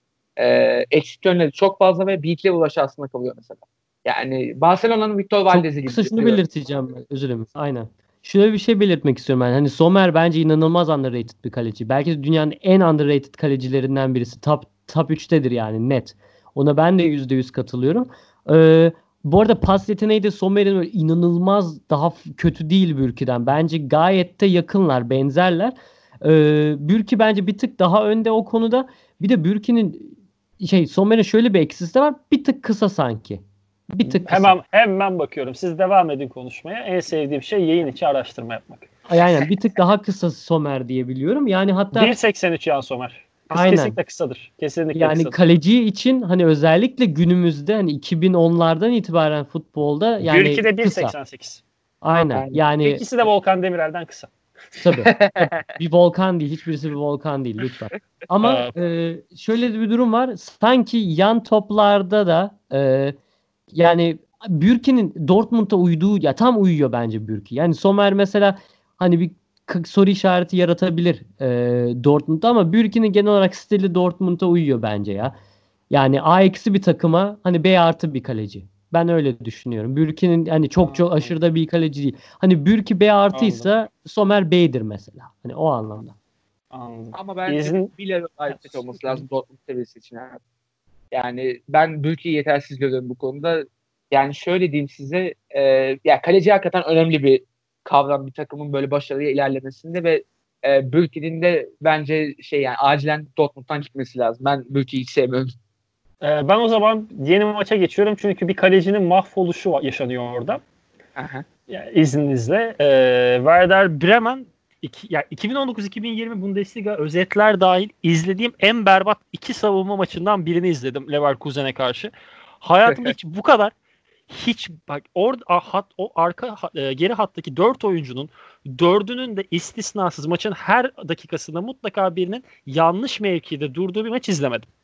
e, eksik yönleri çok fazla ve bir iki level aşağısında kalıyor mesela. Yani Barcelona'nın Victor Valdez'i gibi. Kısa şunu belirteceğim ben. Özür dilerim. Aynen. Şöyle bir şey belirtmek istiyorum ben. Hani Sommer bence inanılmaz underrated bir kaleci. Belki dünyanın en underrated kalecilerinden birisi. Top top 3'tedir yani net. Ona ben de %100 katılıyorum. Ee, bu arada pas yeteneği de Sommer'in inanılmaz daha kötü değil Bürki'den. Bence gayet de yakınlar, benzerler. Ee, Bürki bence bir tık daha önde o konuda. Bir de Bürki'nin şey Sommer'in şöyle bir eksisi de var. Bir tık kısa sanki. Bir tık kısa. Hemen hemen bakıyorum. Siz devam edin konuşmaya. En sevdiğim şey yayın içi araştırma yapmak. Aynen bir tık daha kısa Somer diye biliyorum. Yani hatta 1.83 Yan Somer. Kıs- Aynen. Kesinlikle kısadır. Kesinlikle yani kısadır. kaleci için hani özellikle günümüzde hani 2010'lardan itibaren futbolda yani Gürki de kısa. 1.88. Aynen. Aynen. Yani İkisi de Volkan Demirel'den kısa. tabii. bir volkan değil. Hiçbirisi bir volkan değil lütfen. Ama e, şöyle bir durum var. Sanki yan toplarda da e, yani Bürki'nin Dortmund'a uyduğu ya tam uyuyor bence Bürki. Yani Sommer mesela hani bir soru işareti yaratabilir e, Dortmund'da ama Bürki'nin genel olarak stili Dortmund'a uyuyor bence ya. Yani A eksi bir takıma hani B artı bir kaleci. Ben öyle düşünüyorum. Bürki'nin hani çok çok aşırı da bir kaleci değil. Hani Bürki B artıysa Sommer B'dir mesela. Hani o anlamda. Anladım. Ama bence İzin- yüksek olması lazım Dortmund seviyesi için. abi. Yani ben Bülki'yi yetersiz görüyorum bu konuda. Yani şöyle diyeyim size e, ya kaleci hakikaten önemli bir kavram bir takımın böyle başarıya ilerlemesinde ve e, Bülki'nin de bence şey yani acilen Dortmund'dan gitmesi lazım. Ben Bülki'yi hiç sevmiyorum. Ee, ben o zaman yeni maça geçiyorum çünkü bir kalecinin mahvoluşu yaşanıyor orada. Aha. Yani izninizle. Ee, Werder Bremen iki, ya 2019-2020 Bundesliga özetler dahil izlediğim en berbat iki savunma maçından birini izledim Leverkusen'e karşı. Hayatımda hiç bu kadar hiç bak orada hat, o arka e, geri hattaki dört oyuncunun dördünün de istisnasız maçın her dakikasında mutlaka birinin yanlış mevkide durduğu bir maç izlemedim.